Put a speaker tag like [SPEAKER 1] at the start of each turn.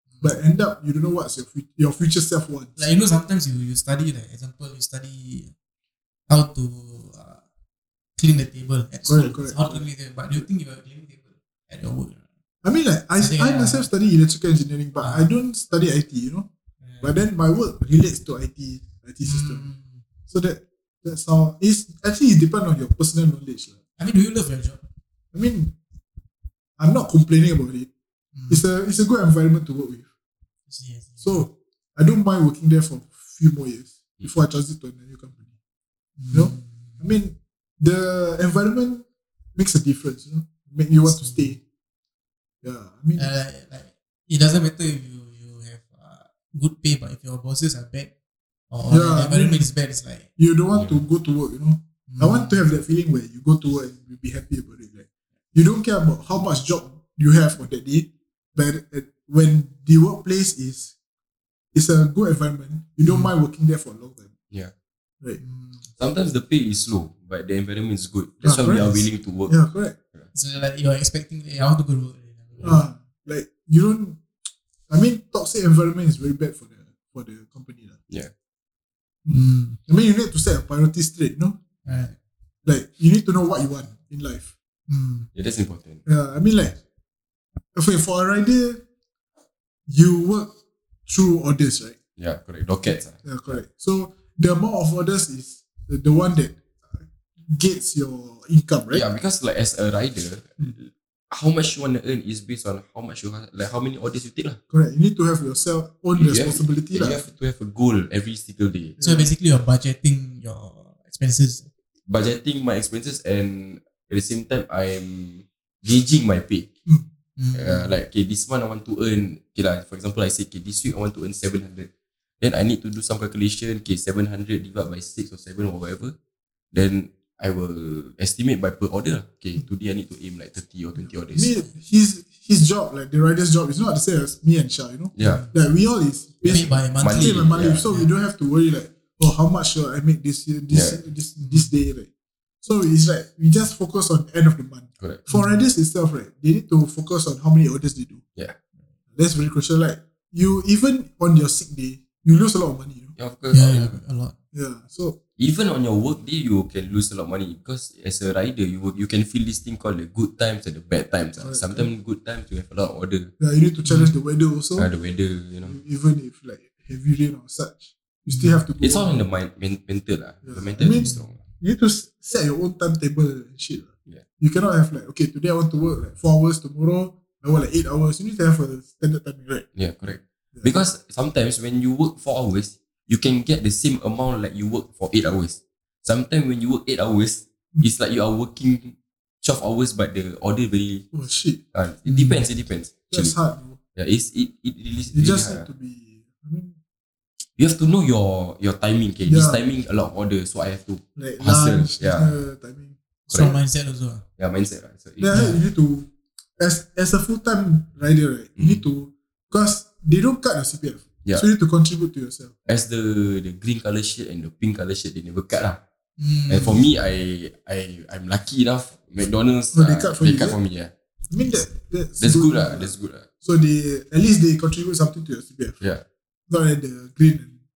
[SPEAKER 1] but end up you don't know what's your fut- your future self wants.
[SPEAKER 2] Like you know sometimes you, you study like example you study how to uh, clean the table at school.
[SPEAKER 1] Correct, correct.
[SPEAKER 2] How to clean the table. But do you think you are cleaning the table at your work?
[SPEAKER 1] I mean, like I,
[SPEAKER 2] Something
[SPEAKER 1] I
[SPEAKER 2] like-
[SPEAKER 1] myself study electrical engineering, but
[SPEAKER 2] Ah.
[SPEAKER 1] I don't study IT, you know.
[SPEAKER 2] Yeah.
[SPEAKER 1] But then my work relates to IT IT system,
[SPEAKER 2] Mm.
[SPEAKER 1] so that that's how it's actually it depends on your personal knowledge. lah.
[SPEAKER 2] I mean do you love your job?
[SPEAKER 1] I mean, I'm not complaining about it.
[SPEAKER 2] Mm.
[SPEAKER 1] It's a it's a good environment to work with.
[SPEAKER 2] I see, I see.
[SPEAKER 1] So I don't mind working there for a few more years before I transit to a new company. you know? I mean, the environment makes a difference, you know, make you want to stay. Yeah, I mean,
[SPEAKER 2] Uh, like it doesn't matter if you, you have uh, good pay, but if your bosses are bad or
[SPEAKER 1] Yeah, I
[SPEAKER 2] the environment
[SPEAKER 1] mean-
[SPEAKER 2] is bad, it's like mm.
[SPEAKER 1] you don't want to go to work, you know. I want to have that feeling where you go to work and you be happy about it. Like, you don't care about how much job you have on that day, but at, when the workplace is, it's a good environment. You don't mind working there for a long time.
[SPEAKER 3] Yeah.
[SPEAKER 1] Right.
[SPEAKER 2] Mm.
[SPEAKER 3] Sometimes the pay is slow, but the environment is good. That's
[SPEAKER 1] Ah,
[SPEAKER 3] why we are
[SPEAKER 1] correct.
[SPEAKER 3] willing to work.
[SPEAKER 1] Yeah, correct.
[SPEAKER 2] It's like you're expecting. Hey, I want to go to work.
[SPEAKER 1] Ah, like you don't. I mean, toxic environment is very bad for the for the company lah.
[SPEAKER 2] Mm.
[SPEAKER 1] I mean, you need to set your priorities straight, you know?
[SPEAKER 2] Right.
[SPEAKER 1] Like, you need to know what you want in life.
[SPEAKER 2] Mm.
[SPEAKER 3] Yeah, that's important.
[SPEAKER 1] Yeah, I mean, like, okay, for a rider, you work through orders, right?
[SPEAKER 3] Yeah, correct. Dockets. ah.
[SPEAKER 1] Yeah, correct. So, the amount of orders is the, the one that gets your income, right? Hmm.
[SPEAKER 3] Yeah, because like as a rider, how much you want to earn is based on how much you ha- like how many orders you take lah.
[SPEAKER 1] Correct. You need to have yourself own
[SPEAKER 3] Yeah.
[SPEAKER 1] responsibility.
[SPEAKER 3] You
[SPEAKER 1] lah.
[SPEAKER 3] have to have a goal every single day.
[SPEAKER 2] So basically, you're budgeting your expenses.
[SPEAKER 3] Budgeting my expenses and at the same time I'm gauging my pay.
[SPEAKER 2] Mm.
[SPEAKER 3] Uh, like okay, this month I want to earn. Okay lah, for example, I say okay, this week I want to earn seven hundred. Then I need to do some calculation. Okay, seven hundred divided by six or seven or whatever. Then I will estimate by per order. lah. Okay, today I need to aim like thirty or twenty orders.
[SPEAKER 1] Me, his, his job, like the rider's job, is not the same as me and Shah, you know?
[SPEAKER 3] Yeah,
[SPEAKER 1] Like, we all is
[SPEAKER 2] Paid by monthly.
[SPEAKER 1] pay my money,
[SPEAKER 3] Yeah,
[SPEAKER 1] so we don't have to worry like, oh, how much should I make this year, this
[SPEAKER 3] Yeah.
[SPEAKER 1] this this day, right? So it's like we just focus on end of the month.
[SPEAKER 3] correct.
[SPEAKER 1] For riders itself, right, they need to focus on how many orders they do.
[SPEAKER 3] Yeah.
[SPEAKER 1] that's very crucial. Like you, even on your sick day, you lose a lot of money. You know?
[SPEAKER 3] Yeah, of course.
[SPEAKER 2] Yeah, yeah, a lot.
[SPEAKER 1] Yeah. So
[SPEAKER 3] Even on your work day, you can lose a lot of money because as a rider, you will- you can feel this thing called the good times and the bad times. ah.
[SPEAKER 1] Correct.
[SPEAKER 3] Sometimes good times you have a lot of order,
[SPEAKER 1] yeah, you need to challenge the weather also.
[SPEAKER 3] ah, the weather, you know.
[SPEAKER 1] Even if like heavy rain or such, you still have to. Go
[SPEAKER 3] It's all
[SPEAKER 1] out.
[SPEAKER 3] in the mind, men- mental lah. The
[SPEAKER 1] Yeah.
[SPEAKER 3] mental
[SPEAKER 1] I mean-
[SPEAKER 3] is strong. lah.
[SPEAKER 1] You need to s- set your own timetable and shit. lah.
[SPEAKER 3] Yeah.
[SPEAKER 1] You cannot have like okay today I want to work like four hours tomorrow I work like eight hours. You need to have a standard timing, right?
[SPEAKER 3] Yeah, correct.
[SPEAKER 1] Yeah.
[SPEAKER 3] Because sometimes when you work four hours, you can get the same amount like you work for eight hours. Sometimes when you work eight hours,
[SPEAKER 1] Mm.
[SPEAKER 3] it's like you are working twelve hours, but the order very.
[SPEAKER 1] oh shit,
[SPEAKER 3] Uh, it depends. It depends.
[SPEAKER 1] that's
[SPEAKER 3] Actually.
[SPEAKER 1] hard. Bro.
[SPEAKER 3] Yeah, it's it it really.
[SPEAKER 1] You
[SPEAKER 3] really ah.
[SPEAKER 1] just
[SPEAKER 3] hard
[SPEAKER 1] have
[SPEAKER 3] lah.
[SPEAKER 1] to be. I mean,
[SPEAKER 3] you have to know your your timing. Okay, this
[SPEAKER 1] Yeah.
[SPEAKER 3] timing a lot of order, so I have to
[SPEAKER 1] like
[SPEAKER 3] Hustle,
[SPEAKER 1] lunch,
[SPEAKER 3] yeah.
[SPEAKER 1] dinner, timing.
[SPEAKER 2] Strong mindset also. ah.
[SPEAKER 3] yeah mindset. Right? So it,
[SPEAKER 1] Yeah, you need to as as a full time rider, right? You need to because they don't cut your CPF.
[SPEAKER 3] Mm-hmm. Yeah.
[SPEAKER 1] So you need to contribute to yourself.
[SPEAKER 3] as the the green color shirt and the pink color shirt they never cut lah.
[SPEAKER 2] Mm.
[SPEAKER 3] And for me, I I I'm lucky enough. McDonald's
[SPEAKER 1] Oh, they
[SPEAKER 3] ah,
[SPEAKER 1] cut for
[SPEAKER 3] they
[SPEAKER 1] you,
[SPEAKER 3] cut
[SPEAKER 1] is it?
[SPEAKER 3] for me. Yeah,
[SPEAKER 1] I mean that that's,
[SPEAKER 3] that's good lah. That's good lah.
[SPEAKER 1] so they at least they contribute something to your CPF.
[SPEAKER 3] Yeah.
[SPEAKER 1] Not like the green and